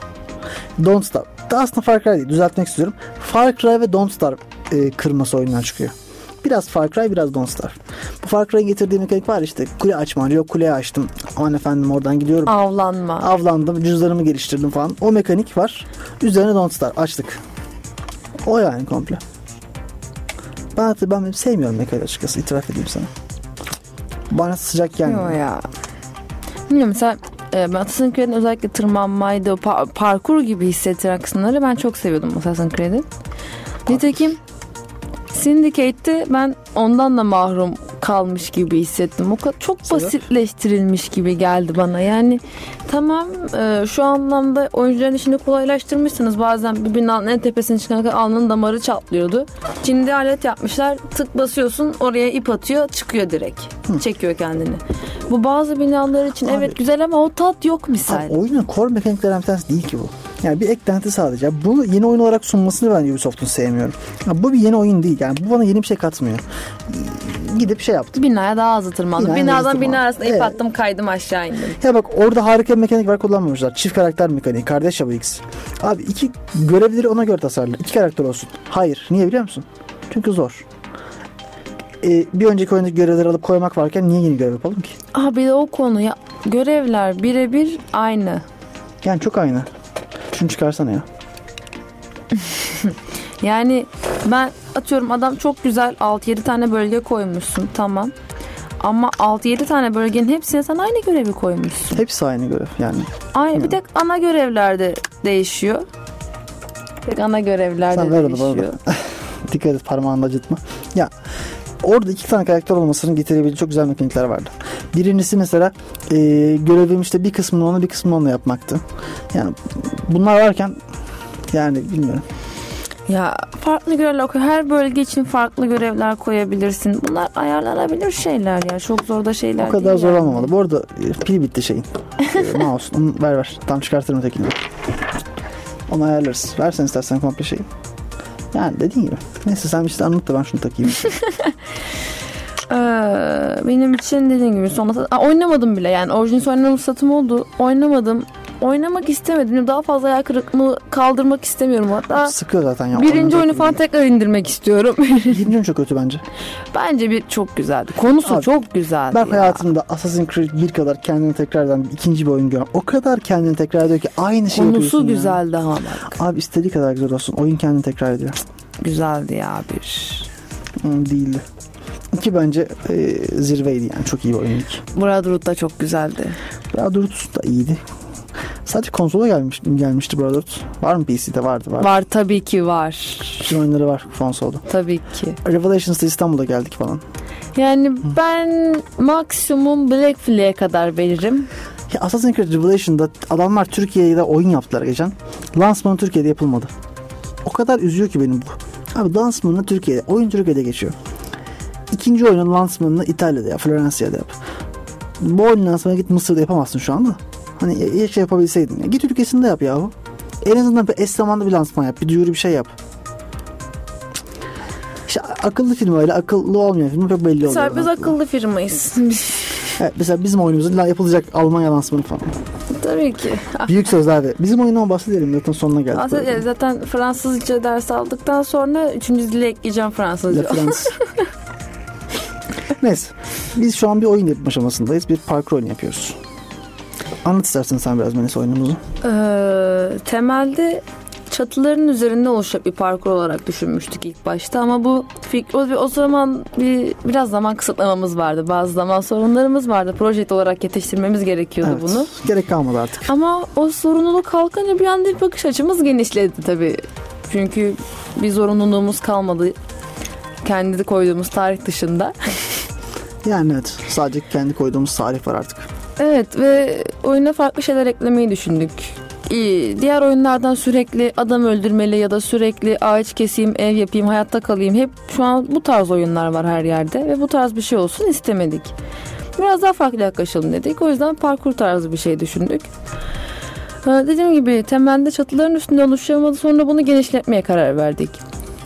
Don't Starve. Da aslında Far Cry değil. Düzeltmek istiyorum. Far Cry ve Don't Starve e, kırması oyunlar çıkıyor. Biraz Far Cry, biraz Don't Starve. Bu Far Cry'in getirdiği mekanik var işte. Kule açma. Yok kuleyi açtım. Aman efendim oradan gidiyorum. Avlanma. Avlandım. Cüzdanımı geliştirdim falan. O mekanik var. Üzerine Don't Starve. Açtık. O yani komple. Ben, ben sevmiyorum mekanik açıkçası. itiraf edeyim sana. Bana sıcak gelmiyor. Yok ya. Bilmiyorum mesela e, ben Assassin's Creed'in özellikle tırmanmaydı, o pa- parkur gibi hissettiren kısımları ben çok seviyordum Assassin's Creed'in. Nitekim Syndicate'de ben ondan da mahrum kalmış gibi hissettim. O kadar çok Sebep? basitleştirilmiş gibi geldi bana. Yani tamam e, şu anlamda oyuncuların işini kolaylaştırmışsınız. Bazen bir binanın en tepesine çıkan alnının damarı çatlıyordu. Şimdi alet yapmışlar. Tık basıyorsun oraya ip atıyor çıkıyor direkt. Çekiyor kendini. Bu bazı binalar için Abi- evet güzel ama o tat yok misal. Abi oyunun core mekaniklerinden bir tanesi değil ki bu. Yani bir eklenti sadece. Ya Bunu yeni oyun olarak sunmasını ben Ubisoft'un sevmiyorum. Ya bu bir yeni oyun değil. Yani bu bana yeni bir şey katmıyor. Gidip şey yaptım. Binaya daha hızlı tırmandım. Binaya daha hızlı Binadan bina tırmandım. arasında ip Evet. attım kaydım aşağı indim. Ya bak orada harika bir mekanik var kullanmamışlar. Çift karakter mekaniği. Kardeş ya bu ikisi. Abi iki görevleri ona göre tasarlı. İki karakter olsun. Hayır. Niye biliyor musun? Çünkü zor. Ee, bir önceki oyundaki görevleri alıp koymak varken niye yeni görev yapalım ki? Abi de o konu ya görevler birebir aynı. Yani çok aynı. Şunu çıkarsana ya. Yani ben atıyorum adam çok güzel 6-7 tane bölge koymuşsun tamam. Ama 6-7 tane bölgenin hepsine sen aynı görevi koymuşsun. Hepsi aynı görev yani. Aynı bir tek ana görevlerde değişiyor. Bir Tek ana görevlerde Sen ver onu bana. değişiyor. Dikkat et parmağını acıtma. Ya orada iki tane karakter olmasının getirebileceği çok güzel mekanikler vardı. Birincisi mesela e, görevim işte bir kısmını ona bir kısmını onunla yapmaktı. Yani bunlar varken yani bilmiyorum. Ya farklı görevler koy. Her bölge için farklı görevler koyabilirsin. Bunlar ayarlanabilir şeyler ya. Çok zor da şeyler O kadar değil zor yani. olmamalı. Bu arada e, pil bitti şeyin. E, Mouse'un. Onu ver ver. Tam çıkartırım tekini. Onu ayarlarız. Versen istersen komple şeyi. Yani dediğin gibi. Neyse sen bir şey anlat da ben şunu takayım. Ee, benim için dediğim gibi son sat- Aa, oynamadım bile yani orijinal oynamadım satım oldu. Oynamadım. Oynamak istemedim. Daha fazla hayal kırıklığını kaldırmak istemiyorum hatta. Sıkıyor zaten ya. Birinci Oyuncak oyunu falan gibi. tekrar indirmek istiyorum. Birinci oyun çok kötü bence. Bence bir çok güzeldi. Konusu Abi, çok güzeldi. Ben ya. hayatımda Assassin's Creed 1 kadar kendini tekrardan ikinci bir oyun görüyorum. O kadar kendini tekrar ediyor ki aynı şeyi şey yapıyorsun Konusu ya. güzeldi ama bak. Abi istediği kadar güzel olsun. Oyun kendini tekrar ediyor. Güzeldi ya bir. Hmm, değildi. İki bence e, zirveydi yani. Çok iyi bir oyundu. Brotherhood da çok güzeldi. Brotherhood da iyiydi. Sadece konsola gelmiş, gelmişti Brotherhood. Var mı PC'de? Vardı. Vardı. Var tabii ki var. Bütün oyunları var konsolda. Tabii ki. Revelations'da İstanbul'a geldik falan. Yani ben maksimum Black Flag'e kadar veririm. Ya Assassin's Creed Revelation'da adamlar Türkiye'de oyun yaptılar geçen. Lansmanı Türkiye'de yapılmadı. O kadar üzüyor ki benim bu. Abi lansmanı Türkiye'de, oyun Türkiye'de geçiyor. İkinci oyunun lansmanını İtalya'da yap, Florensya'da yap. Bu oyunun lansmanı git Mısır'da yapamazsın şu anda. Hani ya- ya şey yapabilseydin. Ya. Git ülkesinde yap yahu. En azından bir eş zamanlı bir lansman yap. Bir duyuru bir şey yap. İşte akıllı firma öyle akıllı olmayan firma çok belli oluyor. Mesela biz akıllı firmayız. Evet, mesela bizim oyunumuzun la- yapılacak Almanya lansmanı falan. Tabii ki. Büyük sözler ve bizim oyundan bahsedelim zaten sonuna geldik. Aslında ya zaten Fransızca ders aldıktan sonra üçüncü dile ekleyeceğim La Fransızca. France. Neyse. Biz şu an bir oyun yapma aşamasındayız. Bir parkur oyunu yapıyoruz. Anlat istersen sen biraz Melis oyunumuzu. Ee, temelde çatıların üzerinde oluşacak bir parkur olarak düşünmüştük ilk başta ama bu fikri o, o zaman bir biraz zaman kısıtlamamız vardı. Bazı zaman sorunlarımız vardı. Proje olarak yetiştirmemiz gerekiyordu Evet. bunu. Gerek kalmadı artık. Ama o sorumluluk kalkınca bir anda bir bakış açımız genişledi tabii. Çünkü bir zorunluluğumuz kalmadı. Kendi koyduğumuz tarih dışında. Yani evet. Sadece kendi koyduğumuz tarih var artık. Evet ve oyuna farklı şeyler eklemeyi düşündük. İyi, Diğer oyunlardan sürekli adam öldürmeli ya da sürekli ağaç keseyim, ev yapayım, hayatta kalayım. Hep şu an bu tarz oyunlar var her yerde ve bu tarz bir şey olsun istemedik. Biraz daha farklı yaklaşalım dedik. O yüzden parkur tarzı bir şey düşündük. Ee, Dediğim gibi temelde çatıların üstünde oluşuyor sonra bunu genişletmeye karar verdik.